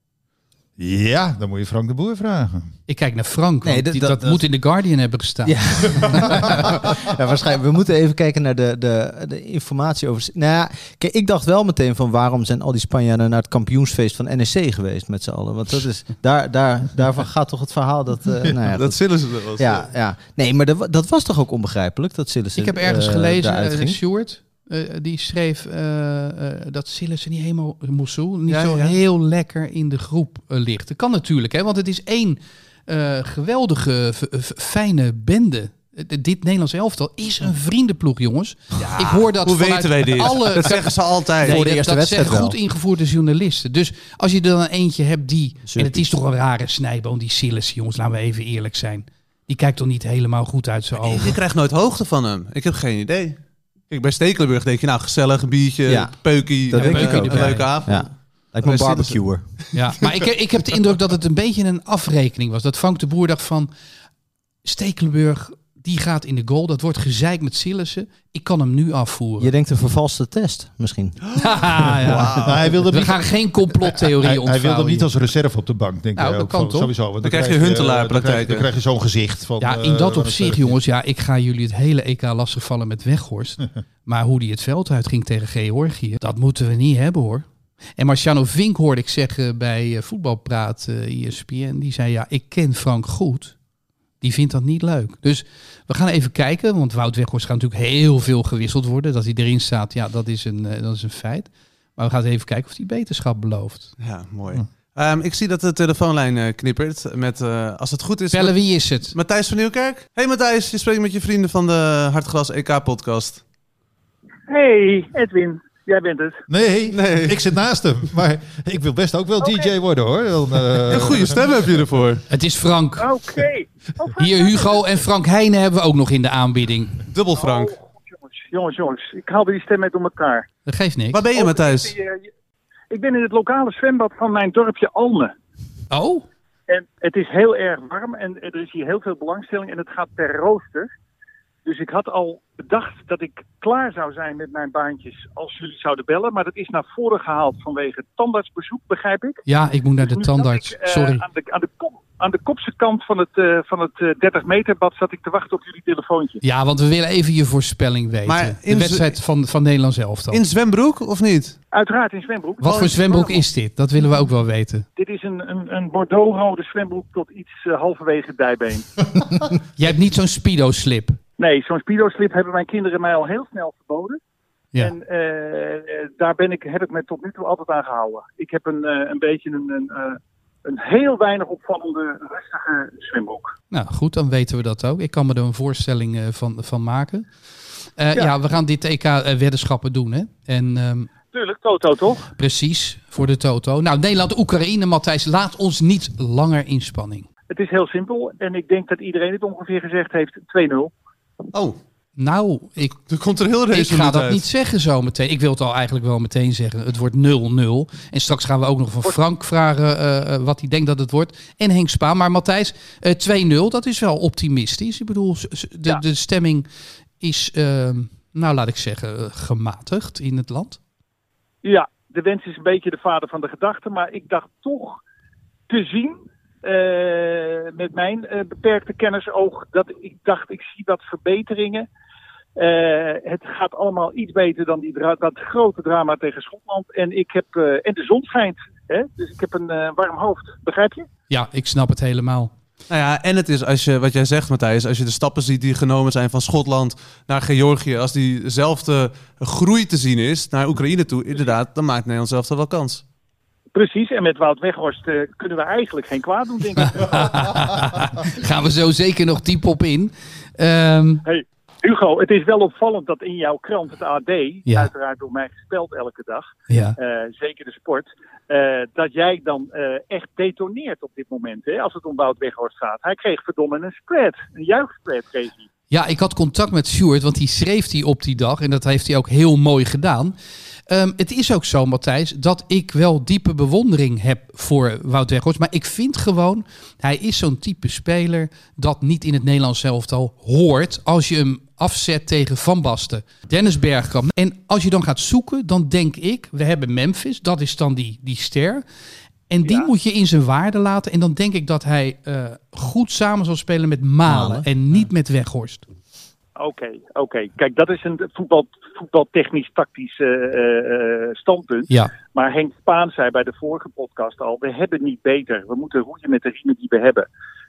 Ja, dan moet je Frank de Boer vragen. Ik kijk naar Frank, Nee, want dat- die- dat- dat, dat- moet in de Guardian hebben gestaan. Ja. ja, waarschijnlijk. We moeten even kijken naar de, de, de informatie over. Nou ja, kijk, ik dacht wel meteen van waarom zijn al die Spanjaarden naar het kampioensfeest van NEC geweest met z'n allen? Want dat is daar, daar, daarvan gaat toch het verhaal dat. eh, nou ja, dat. Sillissen er was. ja, ja. Nee, maar dat, dat was toch ook onbegrijpelijk dat Sillissen. Ik heb ergens eh, gelezen, uh, ging? Stuart, eh, die schreef eh, eh, dat Sillissen niet helemaal Moussou niet Ja, zo ja. heel lekker in de groep ligt. Dat kan natuurlijk, hè, want het is één geweldige, fijne bende. Dit Nederlands elftal is een vriendenploeg, jongens. ik hoor dat Hoe vanuit weten wij dit? alle dat zeggen ze altijd. Nee, Voor de dat, eerste dat wedstrijd goed ingevoerde journalisten. Dus als je er dan eentje hebt die... En het is toch een rare snijboom, die Sillissen, jongens. Laten we even eerlijk zijn. Die kijkt toch niet helemaal goed uit zijn Je ogen. krijgt nooit hoogte van hem. Ik heb geen idee. Kijk, bij Stekelenburg denk je, nou, gezellig, een biertje, Ja. peukie, Dat denk ik ook, een leuke avond. Ja. Lijkt me een barbecuer. Ja, maar ik, heb- ik heb de indruk dat het een beetje een afrekening was. Dat Frank de Boer dacht van... Stekelenburg, die gaat in de goal. Dat wordt gezeik met Sillissen. Ik kan hem nu afvoeren. Je denkt een vervalste test misschien. Haha, ja. Hij wilde We niet, gaan geen complottheorie hij, hij ontvouwen wilde niet als reserve op de bank, denk Nou, ik. dat kan toch? Sowieso. Want Dan krijg je eh, Huntelaar-praktijken. Dan krijg, je- dan krijg je zo'n gezicht. Van, Ja, eh, in dat opzicht, jongens. Ja, ik ga jullie het hele EK lastigvallen met Weghorst. maar hoe die het veld uitging tegen Georgië, dat moeten we niet hebben hoor. En Marciano Vink hoorde ik zeggen bij eh, Voetbalpraat eh ESPN. Die zei, ja, ik ken Frank goed. Die vindt dat niet leuk. Dus we gaan even kijken. Want Wout Weghorst gaat natuurlijk heel veel gewisseld worden. Dat hij erin staat, ja, dat is een, eh, dat is een feit. Maar we gaan eens even kijken of hij beterschap belooft. Ja, mooi. Ehm, ik zie dat de telefoonlijn eh, knippert. Met, eh, als het goed is, Bellen, wie is het? Matthijs van Nieuwkerk. Hey Matthijs, je spreekt met je vrienden van de Hartgras EK-podcast. Hey, Edwin. Jij bent het. Nee, Nee. ik zit naast hem. Maar ik wil best ook wel DJ worden hoor. Dan, eh, Een goede stem heb je ervoor. Het is Frank. Oké. Oh, Hier. Hugo en Frank Heijnen hebben we ook nog in de aanbieding. Dubbel Frank. Oh, jongens, jongens, jongens. Ik haalde die stem met door elkaar. Dat geeft niks. Waar ben je Matthijs? Eh, Ik ben in het lokale zwembad van mijn dorpje Alme. Oh, En het is heel erg warm en er is hier heel veel belangstelling en het gaat per rooster. Dus ik had al bedacht dat ik klaar zou zijn met mijn baantjes als jullie zouden bellen. Maar dat is naar voren gehaald vanwege tandartsbezoek, begrijp ik. ja, ik moet naar de Dus tandarts. ik, eh, Sorry. Aan de, aan, de kop, aan de kopse kant van het, eh, van het eh, 30 meter bad zat ik te wachten op jullie telefoontje. Ja, want we willen even je voorspelling weten. Maar in de wedstrijd van, van Nederland zelf dan. In zwembroek of niet? Uiteraard in zwembroek. Wat voor zwembroek is dit? Dat willen we ook wel weten. Dit is een, een, een bordeauxrode zwembroek tot iets eh, halverwege het dijbeen. Jij hebt niet zo'n speedo-slip. Nee, zo'n speedo-slip hebben mijn kinderen mij al heel snel verboden. Ja. En eh, eh, daar ben ik, heb ik me tot nu toe altijd aan gehouden. Ik heb een, eh, een beetje een, een, een heel weinig opvallende, rustige zwembroek. Nou goed, dan weten we dat ook. Ik kan me er een voorstelling van, van maken. Ja. Ja. we gaan dit EK eh, weddenschappen doen, hè? En ehm, Tuurlijk, Toto toch? precies, voor de Toto. Nou, Nederland-Oekraïne, Matthijs, laat ons niet langer in spanning. Het is heel simpel en ik denk dat iedereen het ongeveer gezegd heeft 2-0. Oh, Nou, ik, er komt er heel ik ga dat uit. niet zeggen zo meteen. Ik wil het al eigenlijk wel meteen zeggen. Het wordt 0-0. En straks gaan we ook nog van Frank vragen eh, eh, wat hij denkt dat het wordt. En Henk Spaan. Maar Matthijs, eh 2-0, dat is wel optimistisch. Ik bedoel, de, Ja. de stemming is, eh, nou laat ik zeggen, gematigd in het land. Ja, de wens is een beetje de vader van de gedachte, maar ik dacht toch te zien eh, met mijn eh, beperkte kennisoog dat ik dacht ik zie wat verbeteringen. Eh, het gaat allemaal iets beter dan die dra- dat grote drama tegen Schotland. En, ik heb, eh, en de zon schijnt. Hè? Dus ik heb een warm hoofd. Begrijp je? Ja, ik snap het helemaal. Nou ja, en het is, als je, wat jij zegt Matthijs, als je de stappen ziet die genomen zijn van Schotland naar Georgië, als diezelfde groei te zien is naar Oekraïne toe, inderdaad, dan maakt Nederland zelf wel kans. Precies. En met Wout Weghorst eh, kunnen we eigenlijk geen kwaad doen, denk ik. Gaan we zo zeker nog diep op in. Ehm, Hey, Hugo, het is wel opvallend dat in jouw krant, het AD, Ja. uiteraard door mij gespeld elke dag, ja. eh, zeker de sport, eh, dat jij dan echt detoneert op dit moment, hè, als het om Wout Weghorst gaat. Hij kreeg verdomme een spread, een juichspread kreeg hij. Ja, ik had contact met Stuart, want die schreef die op die dag. En dat heeft hij ook heel mooi gedaan. Ehm, het is ook zo, Matthijs, dat ik wel diepe bewondering heb voor Wout Weghorst. Maar ik vind gewoon, hij is zo'n type speler dat niet in het Nederlands elftal hoort als je hem afzet tegen Van Basten, Dennis Bergkamp. En als je dan gaat zoeken, dan denk ik, we hebben Memphis, dat is dan die, die ster. En die Ja. moet je in zijn waarde laten. En dan denk ik dat hij eh, goed samen zal spelen met Malen, Malen, en niet met Weghorst. Oké, oké. Kijk, dat is een voetbal, voetbaltechnisch-tactisch eh, eh, eh, standpunt. Ja, Maar Henk Spaan zei bij de vorige podcast al, we hebben niet beter. We moeten roeien met de riemen die we hebben.